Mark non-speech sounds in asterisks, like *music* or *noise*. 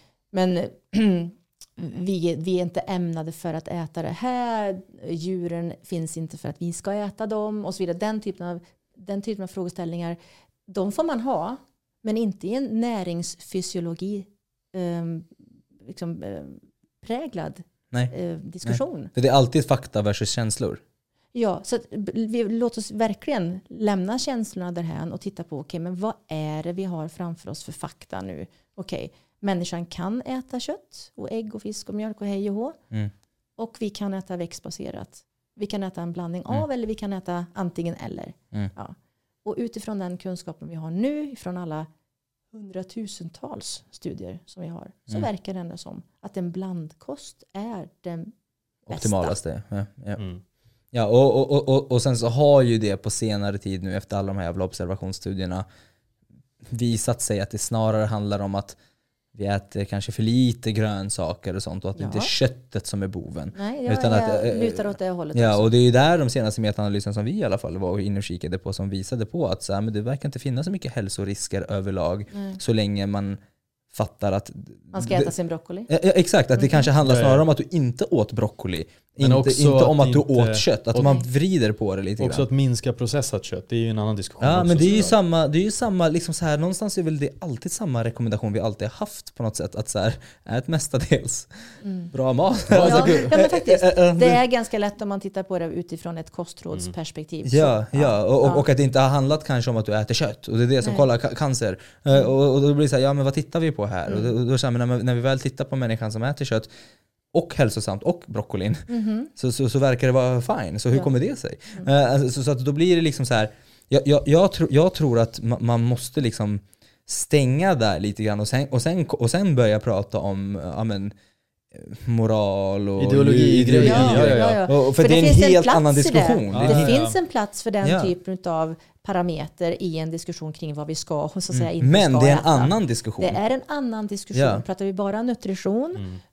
Men *clears throat* vi, vi är inte ämnade för att äta det här. Djuren finns inte för att vi ska äta dem och så vidare. Den typen av, den typen av frågeställningar de får man ha, men inte i en näringsfysiologi eh, liksom, eh, präglad Nej. eh, diskussion. För det är alltid fakta versus känslor. Ja, så att vi, låt oss verkligen lämna känslorna därhän och titta på okej, men vad är det vi har framför oss för fakta nu? Okej, människan kan äta kött och ägg och fisk och mjölk och hej och hå. Mm. Och vi kan äta växtbaserat. Vi kan äta en blandning Mm. av eller vi kan äta antingen eller. Mm. Ja. Och utifrån den kunskapen vi har nu, från alla hundratusentals studier som vi har, så Mm. verkar det ändå som att en blandkost är den bästa. Optimalaste. Ja, ja. Mm. Ja, och, och, och- och, sen så har ju det på senare tid nu efter alla de här jävla observationsstudierna visat sig att det snarare handlar om att vi äter kanske för lite grönsaker och sånt och att det Ja. inte är köttet som är boven. Nej, jag, Utan att, jag eh, lutar åt det hållet Ja, också. och det är ju där de senaste metaanalyserna som vi i alla fall var inne och kikade på som visade på att så här, men det verkar inte finnas så mycket hälsorisker överlag Nej. så länge man fattar att Man ska äta sin broccoli. Ja, exakt, att det Mhm. kanske handlar snarare om att du inte åt broccoli. Men Inte, också inte om att att du inte- åt kött. Att och- man vrider på det lite Också grann. att minska processat kött, det är ju en annan diskussion Ja också, men det är ju samma, det är ju samma liksom så här, någonstans är väl det alltid samma rekommendation vi alltid har haft på något sätt. Att så här, ät mestadels Mm. bra mat. *laughs* Ja, Alltså, ja, men faktiskt. *laughs* Det är ganska lätt om man tittar på det utifrån ett kostrådsperspektiv. Så, Ja, ja. Och, och, ja. och att det inte har handlat kanske om att du äter kött. Och det är det som Nej. kollar ca- cancer. Eh, Och, och då blir det så här, ja men vad tittar vi på här? Mm. Och då, då så här, när, när vi väl tittar på människan som äter kött och hälsosamt och broccolin Mhm. *laughs* så, så, så verkar det vara fine. Så hur Ja. kommer det sig? Mm. Eh, alltså, så, så att då blir det liksom så här, jag, jag, jag, tro, jag tror att ma, man måste liksom stänga där lite grann och sen, och sen, och sen börja prata om ja, men, moral och Ideologi, ideologi. Ja, ja, ja. Och, och för, För det är det en finns en helt plats annan det. diskussion. Ja, Det är Det en ja, helt- finns en plats för den Ja. typen av parameter i en diskussion kring vad vi ska och så att säga inte Mm. Men ska det är en äta. annan diskussion. Det är en annan diskussion. Ja. Pratar vi bara nutrition, Mm.